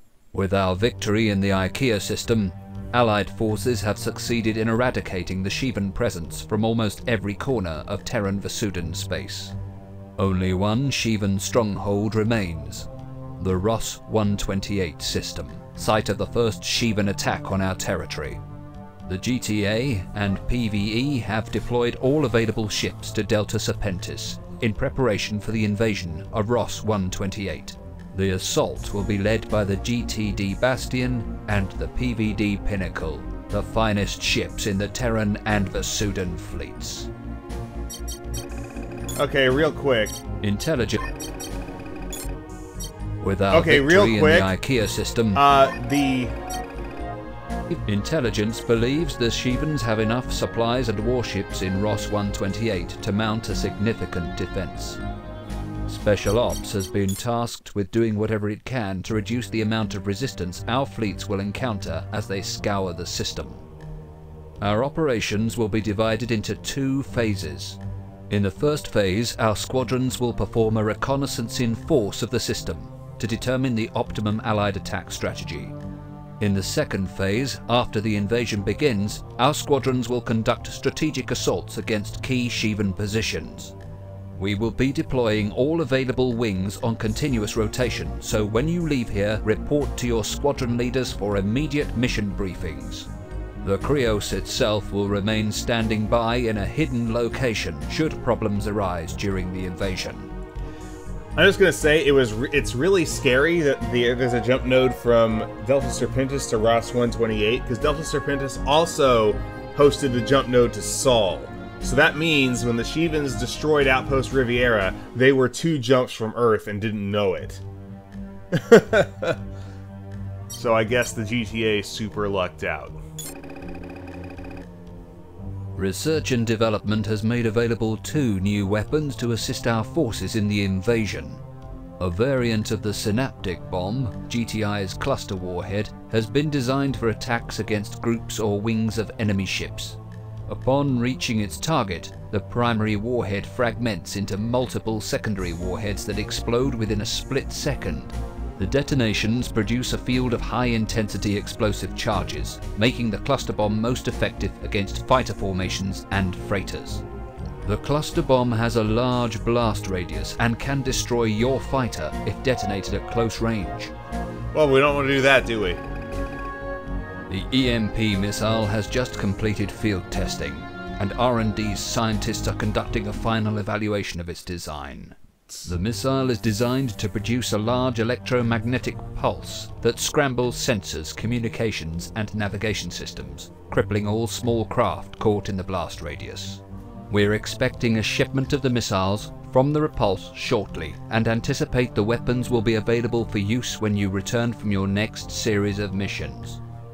With our victory in the IKEA system, Allied forces have succeeded in eradicating the Shivan presence from almost every corner of Terran Vasudan space. Only one Shivan stronghold remains, the Ross 128 system, site of the first Shivan attack on our territory. The GTA and PVE have deployed all available ships to Delta Serpentis in preparation for the invasion of Ross 128. The assault will be led by the GTD Bastion and the PVD Pinnacle, the finest ships in the Terran and Vasudan fleets. Okay, real quick. Intelligent. With our Okay, real quick, in the IKEA system, Uh, the Intelligence believes the Shivans have enough supplies and warships in Ross 128 to mount a significant defense. Special Ops has been tasked with doing whatever it can to reduce the amount of resistance our fleets will encounter as they scour the system. Our operations will be divided into two phases. In the first phase, our squadrons will perform a reconnaissance in force of the system to determine the optimum Allied attack strategy. In the second phase, after the invasion begins, our squadrons will conduct strategic assaults against key Shivan positions. We will be deploying all available wings on continuous rotation, so when you leave here, report to your squadron leaders for immediate mission briefings. The Krios itself will remain standing by in a hidden location should problems arise during the invasion. I'm just gonna say it was. Re it's really scary that the, there's a jump node from Delta Serpentis to Ross 128 because Delta Serpentis also hosted the jump node to Sol. So that means when the Shivans destroyed Outpost Riviera, they were two jumps from Earth and didn't know it. so I guess the GTA super lucked out. Research and development has made available two new weapons to assist our forces in the invasion. A variant of the Synaptic Bomb, GTI's cluster warhead, has been designed for attacks against groups or wings of enemy ships. Upon reaching its target, the primary warhead fragments into multiple secondary warheads that explode within a split second. The detonations produce a field of high-intensity explosive charges, making the cluster bomb most effective against fighter formations and freighters. The cluster bomb has a large blast radius and can destroy your fighter if detonated at close range. Well, we don't want to do that, do we? The EMP missile has just completed field testing, and R&D's scientists are conducting a final evaluation of its design. The missile is designed to produce a large electromagnetic pulse that scrambles sensors, communications, and navigation systems, crippling all small craft caught in the blast radius. We're expecting a shipment of the missiles from the Repulse shortly and anticipate the weapons will be available for use when you return from your next series of missions.